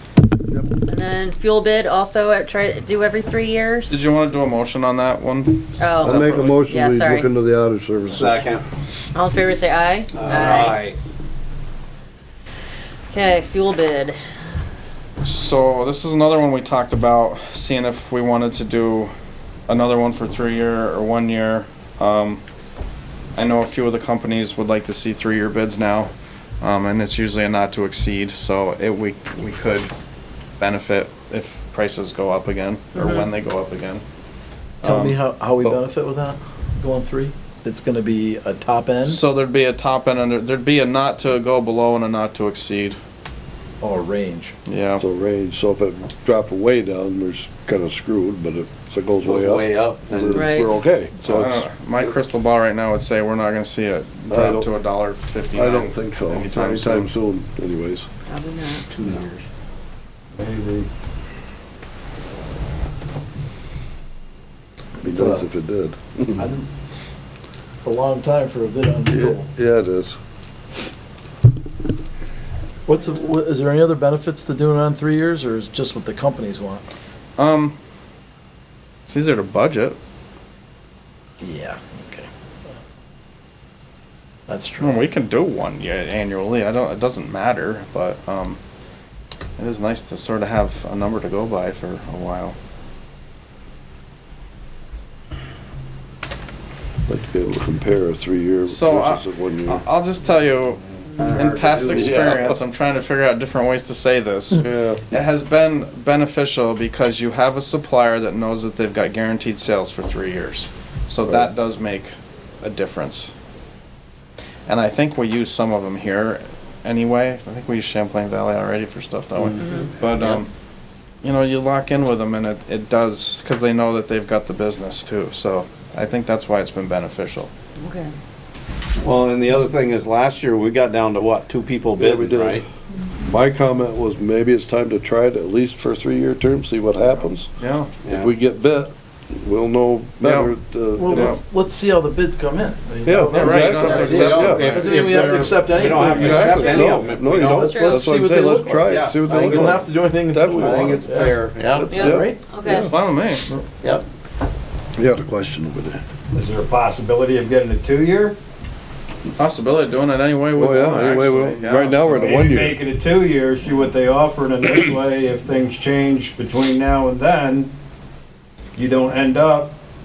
And then fuel bid also, uh, try to do every three Did years. you want to do a motion on that one? Oh, I'll make a Yeah, motion, we sorry. look into the audit services. all in favor, say aye. Okay, fuel bid. So this is another one we talked about, seeing if we wanted to do another one for three year or one year. Um, I know a few of the companies would like to see three year bids now, um, and it's usually a not to exceed, so it, we, we could benefit if prices go up again, or when they go up again. Tell me Um, how, how we oh. benefit with that, going three? It's gonna be a top end So there'd be a top end, and there- there'd be a not to go below and a not to exceed, or range? yeah. So range, so if it dropped way down, we're kinda screwed, but if it goes way up, up, we're, Right. we're okay. So I it's, don't know. Uh, My crystal ball right now would say we're not gonna see it I drop don't- to a dollar fifty. I don't think so, Anytime soon. anytime soon anyways. Probably not. two years. Maybe. Be nice if it did. I don't- It's a long time for a bid on fuel. Yeah, it is. What's, the- what- is there any other benefits to doing it on three years, or is it just what the companies want? Um, it's easier to budget. Yeah, okay. That's I mean, true. we can do one year annually. I don't, it doesn't matter, but, um, it is nice to sort of have a number to go by for a while. Like to be able to compare a three-year versus So, uh, a one-year. I- I'll just tell you, in past experience, I'm trying to figure out different ways to say this. Yeah. It has been beneficial because you have a supplier that knows that they've got guaranteed sales for three years. So that Right. does make a difference. And I think we use some of them here anyway. I think we use Champlain Valley already for stuff, don't we? But, um, you know, you lock in with them and it, it does, because they know that they've got the business too. So I think that's why it's been beneficial. Okay. Well, and the other thing is, last year, we got down to what, two people Yeah, we bidding, did. right? My comment was maybe it's time to try it at least for a three-year term, see what happens. Yeah. Yeah. If we get bit, we'll know better. uh, Well, you know. let's, let's see how the bids come in. I Yeah, mean, that- that- right, you don't exactly. have to Yeah, accept yeah. them. If Doesn't mean we have to accept We don't have anything. to accept Exactly, any no, of them. if no, we you don't- don't, That's true. that's what See I'm what they saying, look let's like. try Yeah. it, see what We they don't have look to do anything until we Definitely. I think want. it's fair, yeah, like. Yeah. Yeah. Right? Okay, Fine with me. yep. You had a question over there. Is there a possibility of getting a two-year? possibility of doing it any way we Oh, want. yeah, any way we actually, want. Right now, we're so- The one Maybe year. make it a two-year, see what they offer, and then this way, if things change between now and then, you don't end up